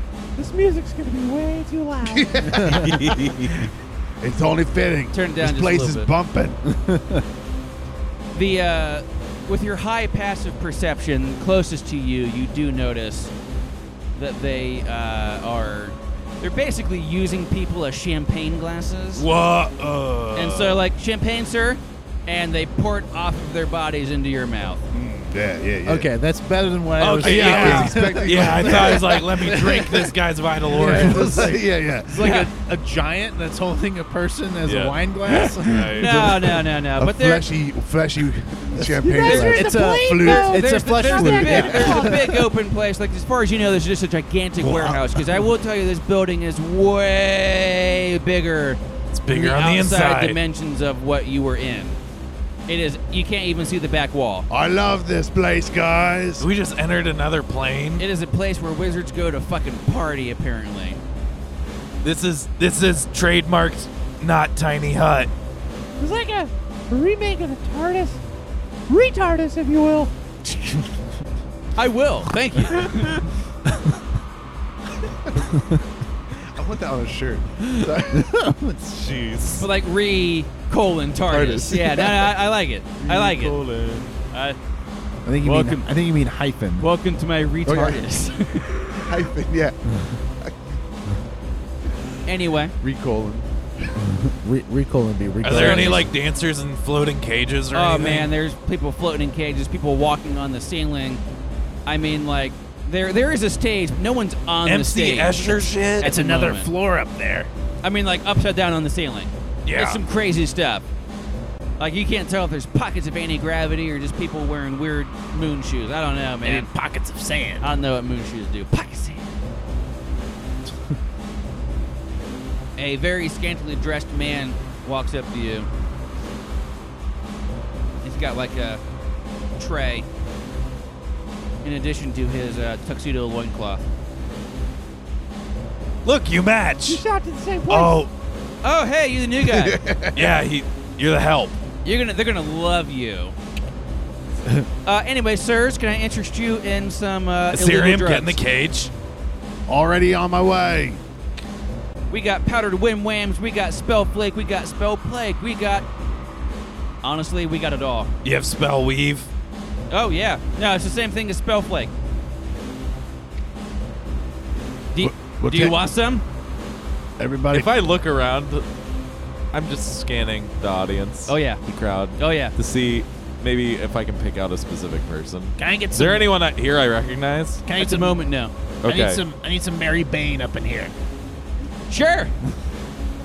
this music's gonna be way too loud. It's only fitting. Turn it down this just a place little is bit. bumping. the uh, with your high passive perception closest to you, you do notice that they uh, are they're basically using people as champagne glasses. What? Uh, And so, like champagne, sir, and they pour it off of their bodies into your mouth. Yeah, yeah, yeah. okay, that's better than what I was. okay, I yeah. was expecting. Yeah, I thought it was like, let me drink this guy's vital yeah, organs. just like- yeah, yeah. It's like a, a giant that's holding a person as Yeah. a wine glass. No, no, no, no. A but they're fleshy, fleshy champagne. guys are in glass. It's the a plane flute. though. It's a Oh, there's, flesh there's, a wound. big, there's a big open place. Like as far as you know, there's just a gigantic warehouse. Because I will tell you, this building is way bigger. It's than bigger on the outside inside. dimensions of what you were in. It is. You can't even see the back wall. I love this place, guys. We just entered another plane. It is a place where wizards go to fucking party, apparently. This is this is trademarked, not tiny hut. It's like a remake of the TARDIS, retardus, if you will. I will. Thank you. I want that on a shirt. but like re colon TARDIS. TARDIS. Yeah, no, no, I, I like it. I like it. I, I think you Welcome. mean I think you mean hyphen. welcome to my retardus. Hyphen, yeah. anyway, Recolon. Re- recall and be Are recall. there any like dancers in floating cages or oh anything? man, there's people floating in cages, people walking on the ceiling. I mean, like there there is a stage. No one's on the MC stage. Escher shit. At It's the another moment. floor up there. I mean, like upside down on the ceiling. yeah. It's some crazy stuff. Like you can't tell if there's pockets of anti gravity or just people wearing weird moon shoes. I don't know, And in man. pockets of sand. I don't know what moon shoes do. Pockets. of sand. A very scantily dressed man walks up to you. He's got like a tray in addition to his uh, tuxedo loincloth. Look, you match. You stopped at the same place. Oh, Oh, hey, you the new guy. yeah. He, you're the help. You're gonna, they're gonna love you. uh, anyway, sirs, can I interest you in some uh, illegal Ethereum, drugs? get in the cage. Already on my way. We got powdered whim whams. We got spell flake. We got spell plague. We got. Honestly, we got it all. You have spell weave. Oh yeah, no, it's the same thing as spell flake. Do, you- Wh- what do you ca- want some? Everybody. If I look around, I'm just scanning the audience. Oh yeah, The crowd. oh yeah. To see maybe if I can pick out a specific person. Can I get Is some? there anyone out here I recognize? Can I At get the some? moment, no. I Okay. need some. I need some Mary Bane up in here. Sure.